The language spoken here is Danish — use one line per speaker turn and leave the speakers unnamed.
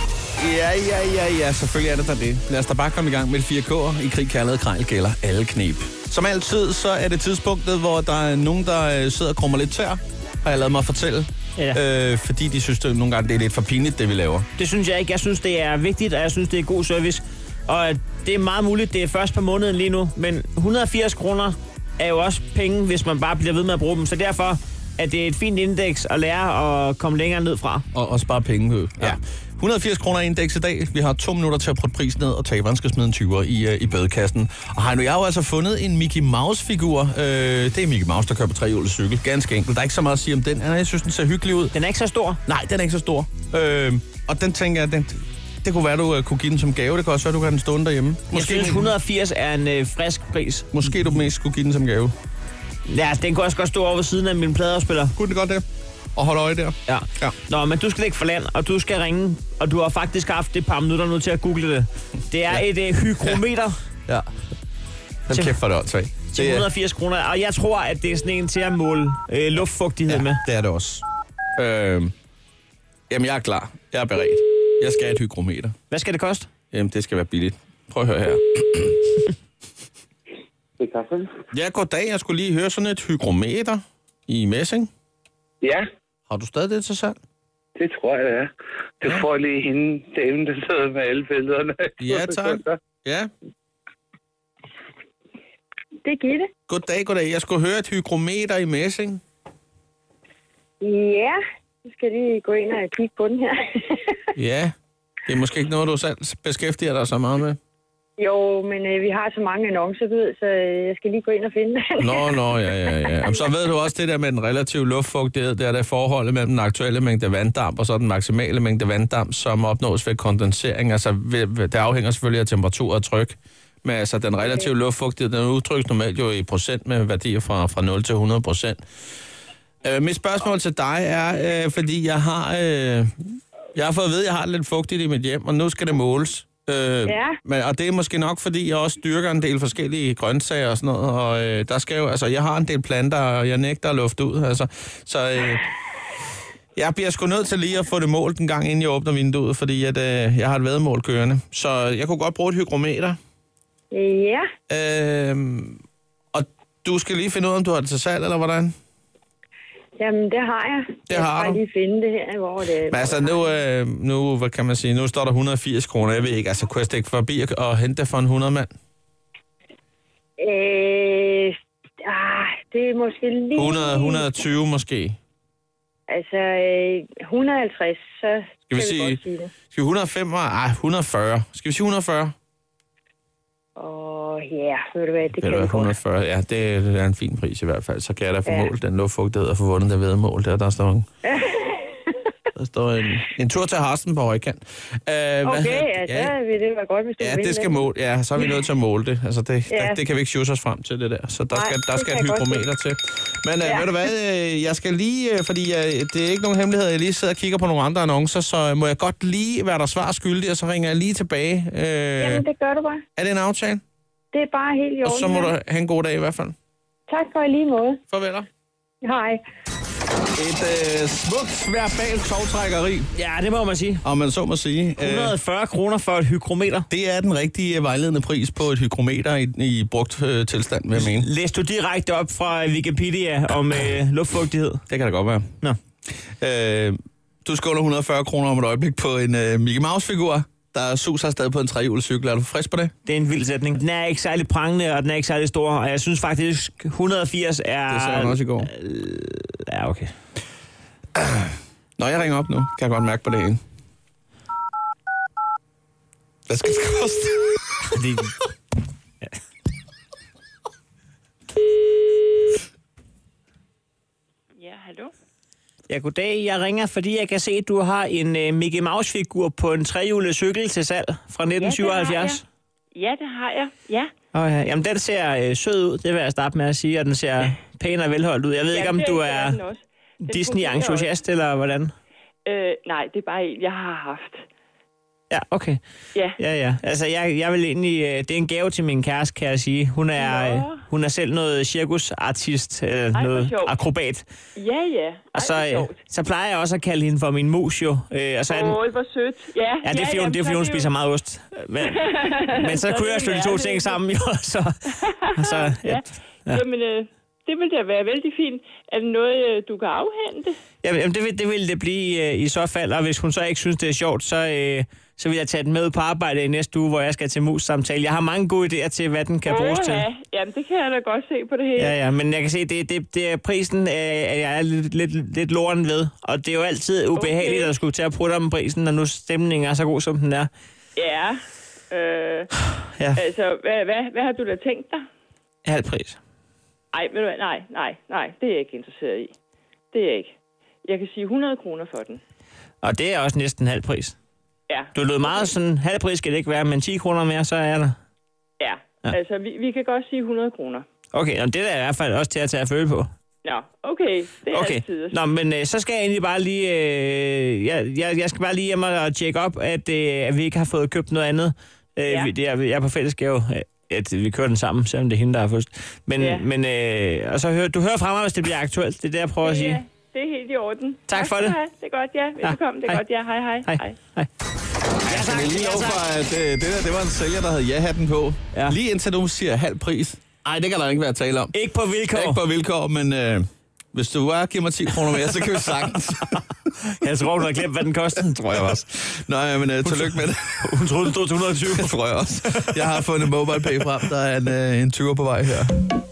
Ja, ja, ja, ja, selvfølgelig er det da det. Lad os da bare komme i gang med de 4K'er. I krig, kærlighed, krejl gælder alle knep. Som altid, så er det tidspunktet, hvor der er nogen, der øh, sidder og krummer lidt tør, har jeg lavet mig fortælle.
Ja.
Øh, fordi de synes, det nogle gange det er lidt for pinligt, det vi laver.
Det synes jeg ikke. Jeg synes, det er vigtigt, og jeg synes, det er god service. Og at det er meget muligt, det er først på måneden lige nu, men 180 kroner er jo også penge, hvis man bare bliver ved med at bruge dem. Så derfor er det et fint indeks at lære at komme længere ned fra.
Og, og spare penge Øh, på.
Ja.
180 kroner i indeks i dag. Vi har to minutter til at putte prisen ned, og taberen skal smide en 20'er i, øh, i bødekassen. Og Heino, jeg har jo altså fundet en Mickey Mouse-figur. Øh, det er Mickey Mouse, der kører på trehjulet cykel. Ganske enkelt. Der er ikke så meget at sige om den. Jeg synes, den ser hyggelig ud.
Den er ikke så stor.
Nej, den er ikke så stor. Øh, og den tænker jeg, den, det kunne være, du øh, kunne give den som gave. Det kan også være, du kan have den stående derhjemme.
Jeg synes,
du-
180 er en øh, frisk pris.
Måske du mest skulle give den som gave.
Ja, den kunne også godt stå over ved siden af min pladerspiller.
Kunne det godt det? Og hold øje der.
Ja.
Ja.
ja. Nå, men du skal ikke for land, og du skal ringe, og du har faktisk haft et par minutter nu til at google det. Det er ja. et øh, hygrometer.
Ja. Hold
Til-
kæft for det også,
til 180 kroner. Og jeg tror, at det er sådan en til at måle øh, luftfugtighed ja. med.
det er det også. Øh, jamen, jeg er klar. Jeg er beredt. Jeg skal have et hygrometer.
Hvad skal det koste?
Jamen, det skal være billigt. Prøv at høre her.
Det er kaffe.
Ja, goddag. Jeg skulle lige høre sådan et hygrometer i Messing.
Ja,
Har du stadig det til salg?
det tror jeg, det er. Det får lige hende, damen, der sidder med alle billederne.
Ja, tak. Ja.
Det er Gitte.
Goddag, goddag. Jeg skulle høre et hygrometer i Messing.
Ja, nu skal jeg lige gå ind og kigge på den her.
Ja, det er måske ikke noget, du selv beskæftiger dig så meget med.
jo, men øh, vi har så mange annoncer, du ved, så øh, jeg skal lige gå ind og finde den.
Nå, nå, ja, ja, ja. Jamen, Så ved du også det der med den relative luftfugtighed, det er det forholdet mellem den aktuelle mængde vanddamp og så den maksimale mængde vanddamp, som opnås ved kondensering. Altså, ved- ved- det afhænger selvfølgelig af temperatur og tryk. Men altså, den relative luftfugtighed, den udtrykkes normalt jo i procent med værdier fra, fra 0 til 100 procent. Øh, mit spørgsmål til dig er, øh, fordi jeg har, øh, jeg har fået at vide, at jeg har det lidt fugtigt i mit hjem, og nu skal det måles. Øh, ja. men, og det er måske nok, fordi jeg også dyrker en del forskellige grøntsager og sådan noget, og øh, der skal jo, altså, jeg har en del planter, og jeg nægter at lufte ud, altså, så øh, jeg bliver sgu nødt til lige at få det målt en gang, inden jeg åbner vinduet, fordi at, øh, jeg har et vedmål kørende. Så jeg kunne godt bruge et hygrometer.
ja,
Øh, og du skal lige finde ud af, om du har det til salg, eller hvordan?
jamen det har jeg. jeg
har
skal
du.
lige finde det her, hvor det
Men altså, nu, øh, nu, hvad kan man sige, nu står der 180 kroner, jeg ved ikke, altså, kunne jeg stikke forbi og- og hente det for en 100 mand?
Øh, ah, det er måske lige...
100, 120 måske.
Altså, øh, 150, så
Skal vi
kan
sige-
godt sige det.
Skal vi 105? Ej, 140. Skal vi sige 140?
Og ja, ved du hvad, det
Det
kan
er
vi godt.
140, ja, det er en fin pris i hvert fald. Så kan jeg da få
Ja.
målt den luftfugtighed og få vundet det vedmål der. Der står en, der står en, en tur til Harsten på højkant. Uh, okay,
Okay, ja,
ja,
så vil det være godt, hvis du
ja,
vil
det skal måle. Ja, så er vi nødt til at måle det. Altså, det, ja.
Ja.
der, det kan vi ikke sjusse os frem til, det der. Så der
Nej,
skal, der
det
skal
kan
et
jeg godt
hygrometer til. Men uh, ja.
Ja.
ved du hvad, øh, jeg skal lige, øh, fordi uh, det er ikke nogen hemmelighed, jeg lige sidder og kigger på nogle andre annoncer, så øh, må jeg godt lige være der svar skyldig, og så ringer jeg lige tilbage. Uh,
Jamen, det gør du bare.
Er det en aftale?
Det er bare helt i
Og
orden.
så må du have en god dag i hvert fald.
Tak for i lige måde.
Farvel. dig.
Hej.
Et øh, smukt verbalt tovtrækkeri,
Ja, det må man sige.
om man så må sige. Øh,
140 kroner for et hygrometer.
det er den rigtige øh, vejledende pris på et hygrometer i, i brugt øh, tilstand, vil jeg mene.
Læs du direkte op fra Wikipedia om øh, luftfugtighed.
Det kan det godt være.
Nå.
Øh, du skåler 140 kroner om et øjeblik på en øh, Mickey Mouse-figur, der suser afsted på en trehjulet cykel. Er du frisk på det?
Det er en vild sætning. Den er ikke særlig prangende, og den er ikke særlig stor. Og jeg synes faktisk, 180 er...
Det sagde hun også i går.
Ja, okay.
Når jeg ringer op nu, kan jeg godt mærke på det ene. Hvad skal det koste?
Fordi...
Ja, hallo?
Ja, goddag. Jeg ringer, fordi jeg kan se, at du har en øh, Mickey Mouse-figur på en trehjulet cykel til salg fra 1977.
Ja, det har jeg. Ja.
Oh, ja. Jamen, den ser øh, sød ud, det vil jeg starte med at sige, og den ser pæn og velholdt ud. Jeg ved ikke, om
Ja,
du
det
er
den også. Den fungerer
Disney-entusiast, eller hvordan?
også. Øh, nej, det er bare en, jeg har haft.
Ja, okay.
Ja.
Ja, ja. Altså, jeg, jeg vil egentlig... øh, Det er en gave til min kæreste, kan jeg sige. Hun er,
Nå.
øh, hun er selv noget cirkusartist, eller
hvor
noget
sjovt.
akrobat.
Ja, ja. Ej,
Og så,
hvor
øh,
sjovt.
så plejer jeg også at kalde hende for min mus, jo. Øh, og så er den,
Åh, hvor sødt. Ja,
ja, det er fordi, hun, det er, fordi, hun spiser meget ost. Men, men så
Sådan
kunne jeg stille
er
to
det.
ting sammen, jo. Så, og så, ja.
Ja. Jamen, øh, det vil da være vældig fint. Er det noget, øh, du kan afhente?
Jamen, jamen, det, vil, det vil det blive øh, i så fald, og hvis hun så ikke synes, det er sjovt, så, øh, så vil jeg tage den med ud på arbejde i næste uge, hvor jeg skal til mus-samtale. Jeg har mange gode idéer til, hvad den kan bruges til.
Åh, ja. Jamen, det kan jeg da godt se på det hele.
Ja, ja, men jeg kan se, det, det, det er prisen, øh, at jeg er lidt, lidt, lidt loren ved. Og det er jo altid ubehageligt
Okay.
at skulle til at prutte om prisen, når nu stemningen er så god, som den er.
ja. Øh,
Ja,
altså, hvad, hvad, hvad har du da tænkt dig?
halv pris.
Ej, ved du hvad, nej, nej, nej, det er jeg ikke interesseret i. Det er jeg ikke. Jeg kan sige 100 kroner for den.
Og det er også næsten halv pris.
Ja,
Du lød meget sådan, halv pris skal det ikke være, men 10 kroner mere, så er jeg der.
ja.
Ja.
Altså, vi, vi kan godt sige 100 kroner.
Okay, og det er da i hvert fald også til at tage at føle på.
Nå, okay. Det er
Okay,
altid.
Nå, men øh, så skal jeg egentlig bare lige... Øh, jeg, jeg, jeg skal bare lige hjem og tjekke op, at, øh, at vi ikke har fået købt noget andet. Øh,
Ja.
vi, det er, jeg er på fællesgave, øh, at vi kører den sammen, selvom det er hende, der har først. Men,
Ja.
men øh, og så hører, du hører fra mig, hvis det bliver aktuelt. Det er det, jeg prøver at sige.
Ja, det er helt i orden.
Tak for
skal
det.
du have. Det er godt, ja. Velkommen, det er
hej.
godt, ja. Hej, hej.
Hej. Hej. Ja, tak.
Jeg vil lige
Ja,
lov
tak.
for, at øh, det der, det var en sælger, der havde ja-hatten på.
Ja.
Ja. Lige indtil du siger halv pris. Nej, det kan der ikke være tale om.
Ikke på vilkår.
Ikke på vilkår, men øh, hvis du bare giver mig 10 kroner mere, så kan vi sagtens.
Jeg tror, hun har glemt, hvad den kostede.
tror jeg også. Nå, ja, men øh, tillykke med det.
Hun troede, den stod til 120.
Det tror jeg også. Jeg har fundet MobilePay frem. Der er en, øh, en 20'er på vej her.